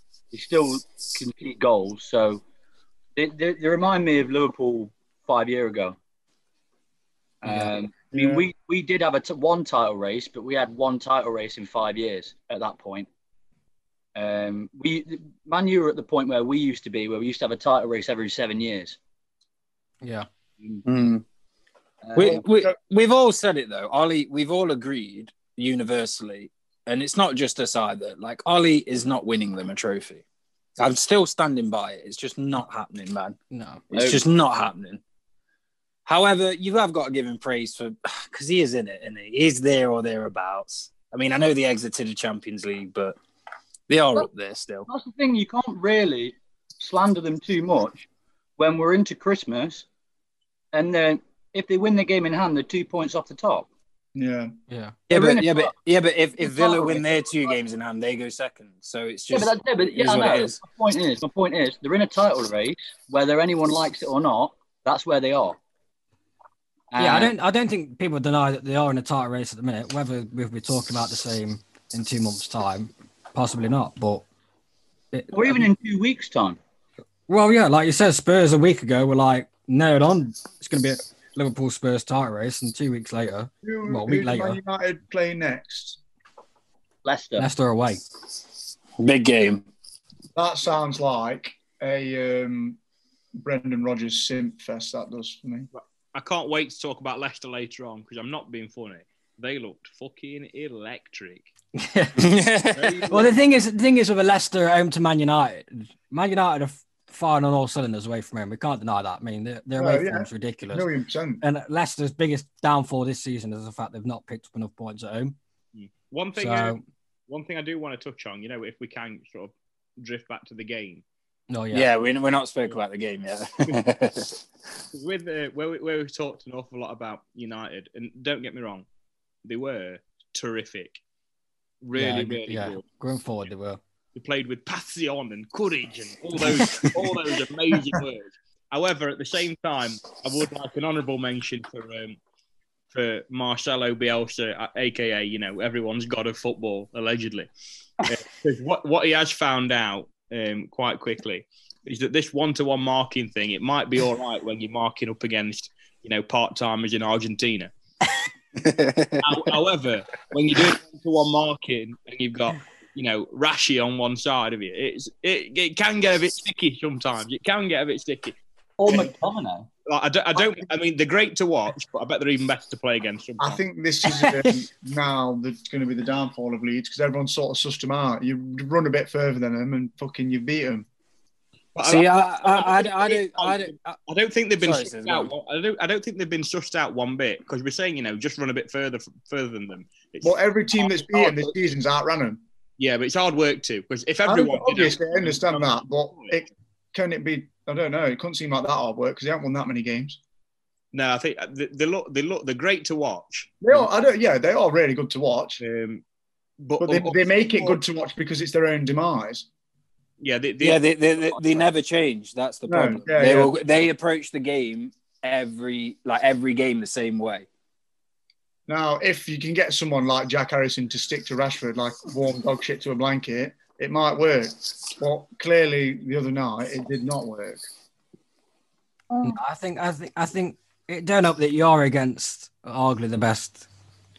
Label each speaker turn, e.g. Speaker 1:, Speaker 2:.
Speaker 1: They still concede goals, so they, they, they remind me of Liverpool five year ago. Um, I mean,
Speaker 2: Yeah.
Speaker 1: we, we did have a t- one title race, but we had one title race in five years at that point. Um, we Man U were at the point where we used to be, where we used to have a title race every seven years.
Speaker 3: yeah.
Speaker 4: Hmm.
Speaker 1: Um,
Speaker 4: We, we, we've all said it though, Ollie. We've all agreed universally, and it's not just us either. Like Ollie is not winning them a trophy. I'm still standing by it. It's just not happening, man.
Speaker 3: No.
Speaker 4: It's just not happening. However, you have got to give him praise for because he is in it, and he is there or thereabouts. I mean, I know they exited the Champions League, but they are up there still.
Speaker 1: That's the thing. You can't really slander them too much when we're into Christmas, and then if they win the game in hand, they're two points off the top.
Speaker 2: Yeah.
Speaker 3: Yeah.
Speaker 4: Yeah,
Speaker 1: They're in
Speaker 4: but
Speaker 1: it
Speaker 4: yeah,
Speaker 1: for-
Speaker 4: but yeah, but if,
Speaker 1: It's
Speaker 4: if
Speaker 1: not
Speaker 4: Villa
Speaker 1: a
Speaker 4: win
Speaker 1: race.
Speaker 4: their two games in hand, they go second. So it's
Speaker 1: Yeah,
Speaker 4: just
Speaker 1: but that's yeah, but
Speaker 4: it is
Speaker 1: yeah, I
Speaker 4: what
Speaker 1: know.
Speaker 4: it is.
Speaker 1: My point is, my point is, they're in a title race. Whether anyone likes it or not, that's where they are.
Speaker 4: uh,
Speaker 3: yeah, I
Speaker 1: And
Speaker 3: don't. I don't think people deny that they are in a tight race at the minute. Whether we'll be talking about the same in two months' time, possibly not. But it,
Speaker 1: Uh, Or even in two weeks' time.
Speaker 3: well, yeah, like you said, Spurs a week ago were like nailed on. It's going to be a Liverpool Spurs tight race, and two weeks later,
Speaker 2: Who,
Speaker 3: Well, a week
Speaker 2: who do Man
Speaker 3: later.
Speaker 2: United play next?
Speaker 1: Leicester.
Speaker 3: Leicester away.
Speaker 4: Big game.
Speaker 2: That sounds like a um, Brendan Rodgers simp fest. That does for me.
Speaker 5: I can't wait to talk about Leicester later on because I'm not being funny. They looked fucking electric. They
Speaker 3: well,
Speaker 5: looked-
Speaker 3: the thing is, the thing is with a Leicester home to Man United, Man United are firing on all cylinders away from him. We can't deny that. I mean, their, their
Speaker 2: No,
Speaker 3: away
Speaker 2: yeah.
Speaker 3: form's ridiculous.
Speaker 2: Million percent.
Speaker 3: And Leicester's biggest downfall this season is the fact they've not picked up enough points at home.
Speaker 5: one thing, uh,
Speaker 3: So,
Speaker 5: one thing I do want to touch on, you know, if we can sort of drift back to the game
Speaker 3: no,
Speaker 4: yeah,
Speaker 3: Oh, yeah.
Speaker 4: we, we're not spoke about the game yet.
Speaker 5: 'Cause with uh, where we, where we've talked an awful lot about United, and don't get me wrong, they were terrific, really,
Speaker 3: yeah,
Speaker 5: really
Speaker 3: yeah.
Speaker 5: good.
Speaker 3: Going forward, they were.
Speaker 5: They played with passion and courage and all those all those amazing words. However, at the same time, I would like an honourable mention for um, for Marcelo Bielsa, uh, aka you know everyone's god of football allegedly, because what what he has found out um, quite quickly is that this one to one marking thing it might be all right when you're marking up against you know part timers in Argentina. How- However, when you're doing one to one marking and you've got, you know, Rashi on one side of you, it's it, it can get a bit sticky sometimes. It can get a bit sticky.
Speaker 1: Or McTominay.
Speaker 5: Like, I don't. I don't. I mean, they're great to watch, but I bet they're even better to play against.
Speaker 2: I
Speaker 5: sometimes.
Speaker 2: think this is um, now that's going to be the downfall of Leeds because everyone's sort of sussed them out. You run a bit further than them and fucking you beat them.
Speaker 5: But
Speaker 4: See,
Speaker 5: I,
Speaker 4: I, I, I, I don't, I don't. I,
Speaker 5: I don't think they've been
Speaker 4: Sorry,
Speaker 5: sussed
Speaker 4: Sid,
Speaker 5: out. one- I don't. I don't think they've been sussed out one bit because we're saying you know just run a bit further further than them. It's,
Speaker 2: But every team that's beat them this season's outrun them.
Speaker 5: yeah, but it's hard work too because if
Speaker 2: I
Speaker 5: everyone
Speaker 2: don't- obviously, I understand that, but it, can it be? I don't know. It couldn't seem like that hard work because they haven't won that many games.
Speaker 5: no, I think uh, they, they look. They look. They're great to watch.
Speaker 2: They are, I don't. Yeah, they are really good to watch,
Speaker 5: Um, but,
Speaker 2: but they, they make it good to watch because it's their own demise.
Speaker 5: Yeah, they, they,
Speaker 4: yeah, they, they, they, they never change. That's the
Speaker 2: No,
Speaker 4: problem.
Speaker 2: yeah,
Speaker 4: they
Speaker 2: yeah.
Speaker 4: will, they approach the game every like every game the same way.
Speaker 2: Now, if you can get someone like Jack Harrison to stick to Rashford like warm dog shit to a blanket, it might work. But clearly, the other night it did not work.
Speaker 3: No, I think I think I think it don't help that you're against arguably the best